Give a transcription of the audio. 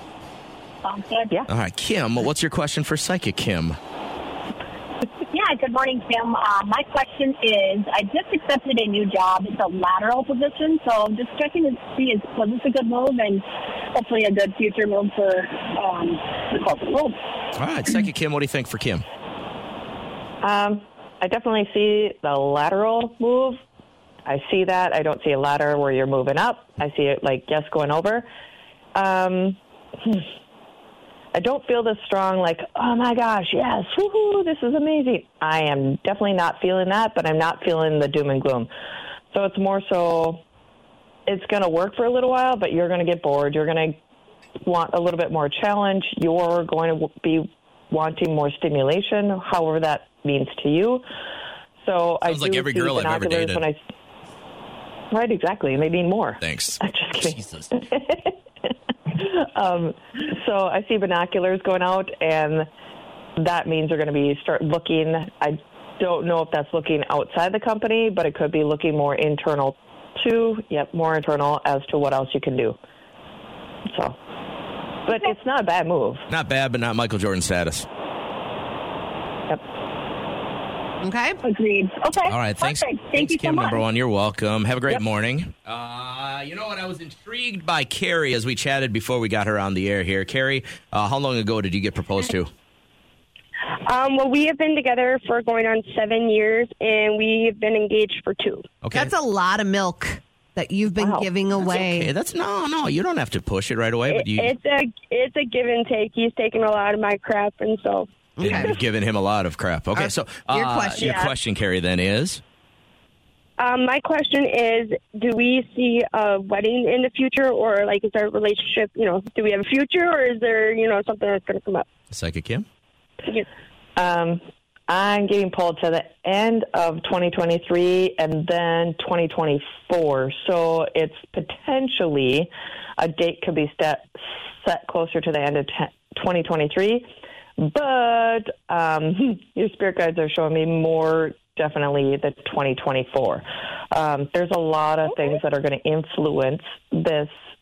Sounds good. Yeah. All right, Kim, what's your question for Psychic Kim? Yeah. Good morning, Kim. Uh, my question is: I just accepted a new job. It's a lateral position, so I'm just checking to see is was this a good move and hopefully a good future move for um, the corporate world. All right, Psychic Kim, what do you think for Kim? Um, I definitely see the lateral move. I see that. I don't see a ladder where you're moving up. I see it like yes going over. Um, hmm. I don't feel this strong like oh my gosh yes woohoo this is amazing. I am definitely not feeling that, but I'm not feeling the doom and gloom. So it's more so it's going to work for a little while, but you're going to get bored. You're going to want a little bit more challenge. You're going to w- be wanting more stimulation, however that means to you. So I Sounds like do every see girl I've ever binoculars dated. When I, right, exactly. And they need more. Thanks. I'm just kidding. Jesus. um, so I see binoculars going out, and that means they're going to be start looking. I don't know if that's looking outside the company, but it could be looking more internal to, yep, more internal as to what else you can do. So, but it's not a bad move. Not bad, but not Michael Jordan status. Yep. Okay. Agreed. Okay. All right, thanks. Perfect. Thank thanks, you so Kim, much. number one. You're welcome. Have a great morning. Uh, you know what? I was intrigued by Carrie as we chatted before we got her on the air here. Carrie, uh, how long ago did you get proposed to? Um, well, we have been together for going on seven years, and we've been engaged for two. Okay. That's a lot of milk that you've been giving away. Okay, that's no, no. You don't have to push it right away, but you It's a it's a give and take. He's taken a lot of my crap, and so have given him a lot of crap. Okay, Uh, so your uh, question. your Yeah. question, Carrie, then is um, my question is: Do we see a wedding in the future, or like is our relationship? You know, do we have a future, or is there you know something that's going to come up? Psychic Kim. Yes. Um, I'm getting pulled to the end of 2023 and then 2024. So it's potentially a date could be set, set closer to the end of te- 2023. But um, your spirit guides are showing me more definitely the 2024. Um, there's a lot of things that are going to influence this